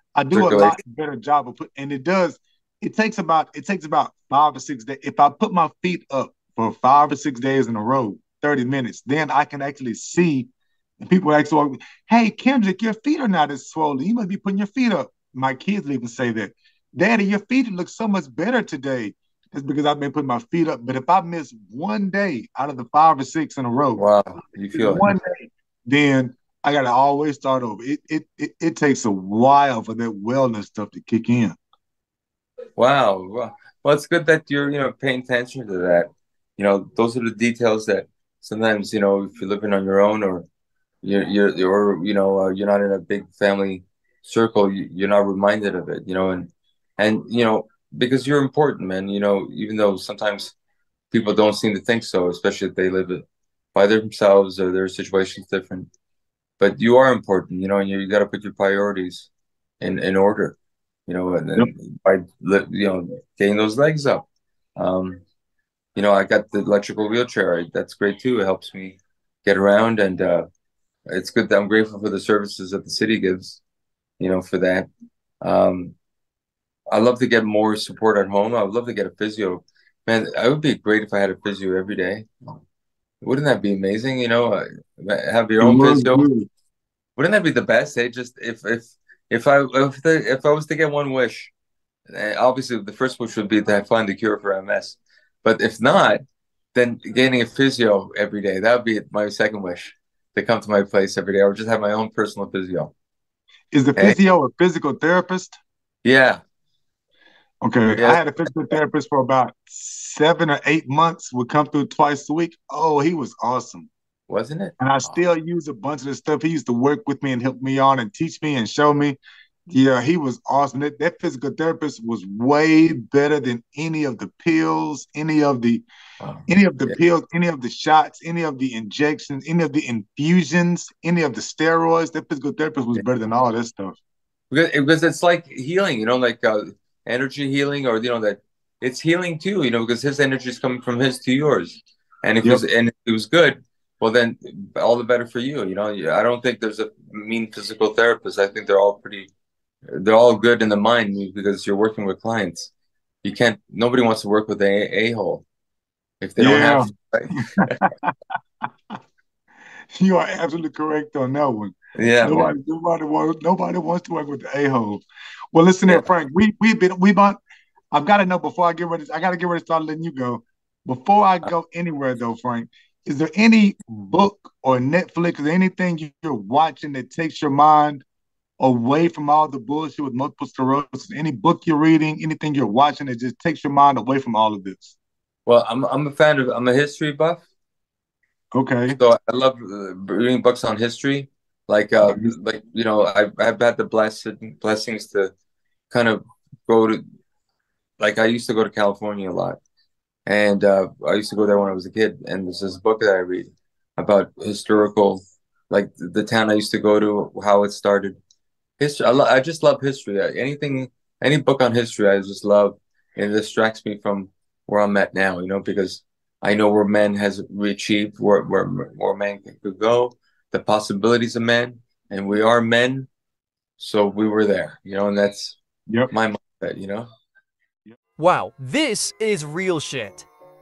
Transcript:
I do a lot better job of put, and it does. It takes about it takes about five or six days. If I put my feet up for five or six days in a row, thirty minutes, then I can actually see. And people actually, walk, hey Kendrick, your feet are not as swollen. You must be putting your feet up. My kids even say that, Daddy, your feet look so much better today. It's because I've been putting my feet up. But if I miss one day out of the five or six in a row, wow, you feel one day, then I gotta always start over. It, it it it takes a while for that wellness stuff to kick in. Wow. Well, well, it's good that you're, you know, paying attention to that. You know, those are the details that sometimes, you know, if you're living on your own or you're, you're, or, you know, uh, you're not in a big family circle, you, you're not reminded of it, you know, and, and, you know, because you're important, man, you know, even though sometimes people don't seem to think so, especially if they live it by themselves or their situation's different. But you are important, you know, and you, you got to put your priorities in, in order you know, and then by li- you know getting those legs up. Um, you know, I got the electrical wheelchair. That's great too. It helps me get around, and uh, it's good that I'm grateful for the services that the city gives. You know, for that. Um, I love to get more support at home. I would love to get a physio. Man, it would be great if I had a physio every day. Wouldn't that be amazing? You know, uh, have your own physio. Wouldn't that be the best? Eh? Just if if if I if the if I was to get one wish, eh, obviously the first wish would be that I find the cure for MS. But if not, then gaining a physio every day that would be my second wish to come to my place every day, or just have my own personal physio. Is the physio a physical therapist? Yeah, Okay, Yeah. I had a physical therapist for about seven or eight months. Would come through twice a week. Oh, he was awesome. wasn't it? And I still use a bunch of the stuff. He used to work with me and help me on and teach me and show me. Yeah, he was awesome. That, that physical therapist was way better than any of the pills, any of the Wow. any of the Yeah. pills, any of the shots, any of the injections, any of the infusions, any of the steroids. That physical therapist was Yeah. better than all of that stuff. because because it's like healing, you know, like uh, energy healing, or you know that it's healing too, you know, because his energy is coming from his to yours, and it Yep. was and it was good, well then all the better for you, you know. I don't think there's a mean physical therapist. I think they're all pretty, they're all good in the mind because you're working with clients. You can't. Nobody wants to work with a a hole if they don't have. You are absolutely correct on that one. Yeah, man. Nobody, nobody wants, nobody wants to work with the a hole. Well, listen Yeah. here, Frank. We we've been we've on. I've got to know before I get ready. I got to get ready to start letting you go. Before I go anywhere, though, Frank, is there any book or Netflix or anything you're watching that takes your mind away from all the bullshit with multiple sclerosis? Any book you're reading, anything you're watching it just takes your mind away from all of this? Well, I'm I'm a fan of. I'm a history buff. Okay. So I love uh, reading books on history. Like, uh, like you know, I've I've had the blessed blessings to kind of go to, like I used to go to California a lot, and uh, I used to go there when I was a kid. And there's this book that I read about historical, like the town I used to go to, how it started. History. I, lo- I just love history. Uh, Anything, any book on history, I just love. It distracts me from where I'm at now. You know, because I know where man has achieved, where where where man could go, the possibilities of men, and we are men, so we were there, you know, and that's Yep. my mindset, you know. Wow, this is real shit.